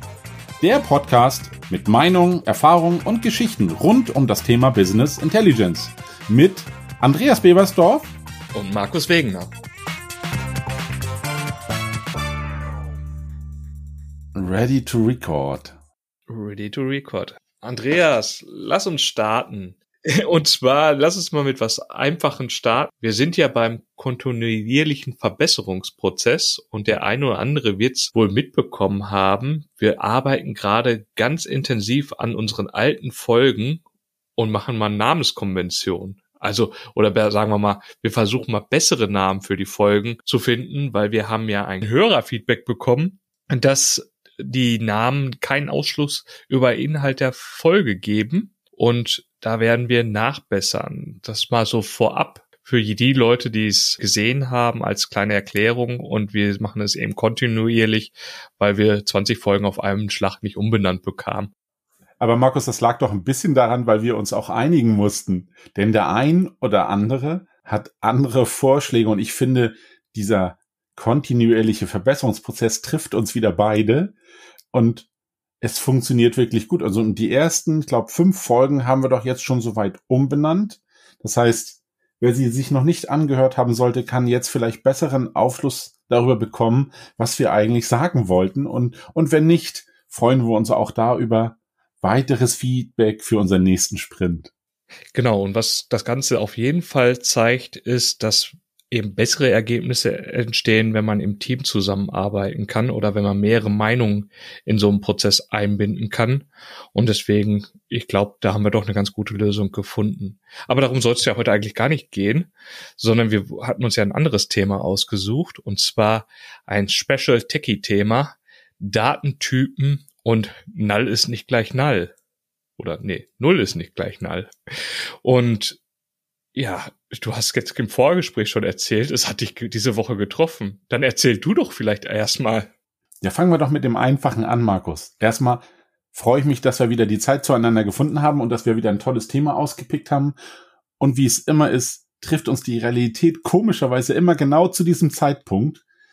Der Podcast mit Meinungen, Erfahrungen und Geschichten rund um das Thema Business Intelligence. Mit Andreas Bebersdorf und Markus Wegener. Ready to record. Ready to record. Andreas, lass uns starten. Und zwar, lass uns mal mit was Einfachen starten. Wir sind ja beim kontinuierlichen Verbesserungsprozess und der eine oder andere wird es wohl mitbekommen haben. Wir arbeiten gerade ganz intensiv an unseren alten Folgen und machen mal Namenskonvention. Also, oder sagen wir mal, wir versuchen mal bessere Namen für die Folgen zu finden, weil wir haben ja ein Hörerfeedback bekommen, dass die Namen keinen Ausschluss über Inhalt der Folge geben. Und da werden wir nachbessern. Das mal so vorab für die Leute, die es gesehen haben, als kleine Erklärung. Und wir machen es eben kontinuierlich, weil wir 20 Folgen auf einem Schlag nicht umbenannt bekamen. Aber Markus, das lag doch ein bisschen daran, weil wir uns auch einigen mussten. Denn der ein oder andere hat andere Vorschläge und ich finde, dieser kontinuierliche Verbesserungsprozess trifft uns wieder beide. Und es funktioniert wirklich gut. Also die ersten, ich glaube, fünf Folgen haben wir doch jetzt schon soweit umbenannt. Das heißt, wer sie sich noch nicht angehört haben sollte, kann jetzt vielleicht besseren Aufschluss darüber bekommen, was wir eigentlich sagen wollten. Und, und wenn nicht, freuen wir uns auch da über weiteres Feedback für unseren nächsten Sprint. Genau, und was das Ganze auf jeden Fall zeigt, ist, dass eben bessere Ergebnisse entstehen, wenn man im Team zusammenarbeiten kann oder wenn man mehrere Meinungen in so einen Prozess einbinden kann. Und deswegen, ich glaube, da haben wir doch eine ganz gute Lösung gefunden. Aber darum soll es ja heute eigentlich gar nicht gehen, sondern wir hatten uns ja ein anderes Thema ausgesucht und zwar ein Special Techie Thema, Datentypen und Null ist nicht gleich Null. Oder nee, Null ist nicht gleich Null. Und ja, du hast jetzt im Vorgespräch schon erzählt, es hat dich diese Woche getroffen. Dann erzähl du doch vielleicht erstmal. Ja, fangen wir doch mit dem Einfachen an, Markus. Erstmal freue ich mich, dass wir wieder die Zeit zueinander gefunden haben und dass wir wieder ein tolles Thema ausgepickt haben. Und wie es immer ist, trifft uns die Realität komischerweise immer genau zu diesem Zeitpunkt.